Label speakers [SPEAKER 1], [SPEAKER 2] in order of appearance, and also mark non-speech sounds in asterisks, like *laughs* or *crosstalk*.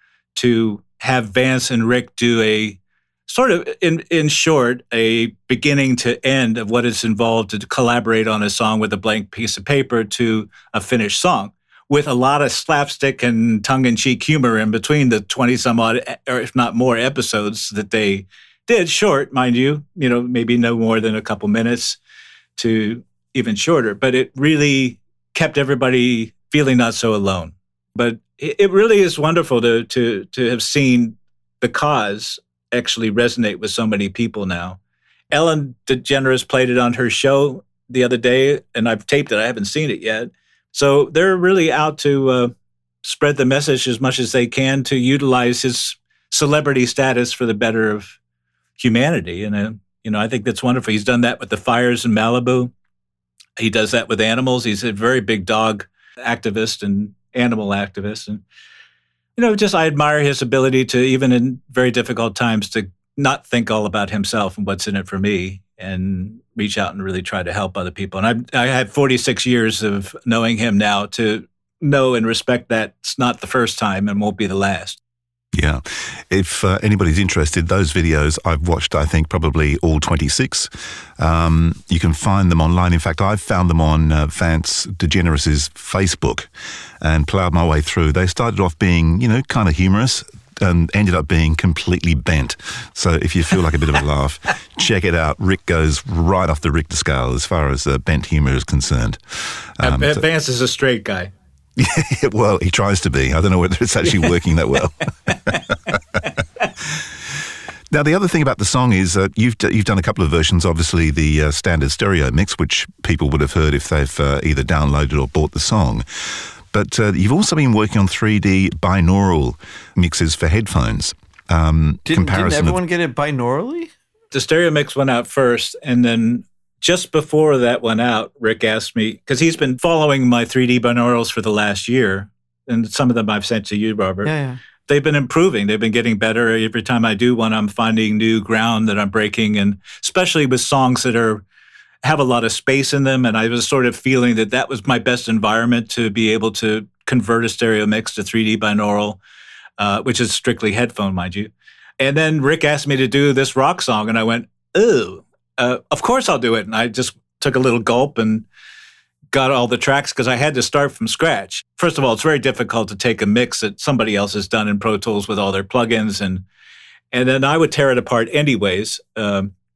[SPEAKER 1] to have Vance and Rick do a sort of in in short a beginning to end of what is involved to collaborate on a song with a blank piece of paper to a finished song with a lot of slapstick and tongue-in-cheek humor in between the 20 some odd or if not more episodes that they did. Short mind you you know maybe no more than a couple minutes to even shorter but it really kept everybody feeling not so alone. But it really is wonderful to to to have seen the cause actually resonate with so many people now. Ellen DeGeneres played it on her show the other day, and I've taped it. I haven't seen it yet. So they're really out to uh, spread the message as much as they can to utilize his celebrity status for the better of humanity. And uh, you know, I think that's wonderful. He's done that with the fires in Malibu. He does that with animals. He's a very big dog activist and animal activist, and you know, just I admire his ability to, even in very difficult times, to not think all about himself and what's in it for me and reach out and really try to help other people. And I, I had 46 years of knowing him now to know and respect that it's not the first time and won't be the last.
[SPEAKER 2] Yeah. If uh, anybody's interested, those videos I've watched, I think probably all 26. Um, you can find them online. In fact, I've found them on uh, Vance DeGeneres' Facebook and plowed my way through. They started off being, you know, kind of humorous and ended up being completely bent. So if you feel like a bit of a laugh, *laughs* check it out. Rick goes right off the Richter scale as far as uh, bent humor is concerned. Um,
[SPEAKER 1] Uh,
[SPEAKER 2] so-
[SPEAKER 1] Vance is a straight guy. *laughs*
[SPEAKER 2] well, he tries to be. I don't know whether it's actually working that well. *laughs* now, the other thing about the song is uh, you've d- you've done a couple of versions. Obviously, the uh, standard stereo mix, which people would have heard if they've uh, either downloaded or bought the song. but uh, you've also been working on 3D binaural mixes for headphones. Um,
[SPEAKER 3] Didn't, didn't
[SPEAKER 2] comparison of-
[SPEAKER 3] everyone get it binaurally?
[SPEAKER 1] the stereo mix went out first and then just before that went out rick asked me because he's been following my 3d binaurals for the last year and some of them i've sent to you robert.
[SPEAKER 3] Yeah, yeah.
[SPEAKER 1] they've been improving. They've been getting better every time i do one. I'm finding new ground that i'm breaking and especially with songs that are have a lot of space in them and i was sort of feeling that that was my best environment to be able to convert a stereo mix to 3d binaural uh, which is strictly headphone mind you. And then Rick asked me to do this rock song, and I went, "Oh, uh, of course I'll do it." And I just took a little gulp and got all the tracks because I had to start from scratch. First of all, it's very difficult to take a mix that somebody else has done in Pro Tools with all their plugins, and and then I would tear it apart anyways, um,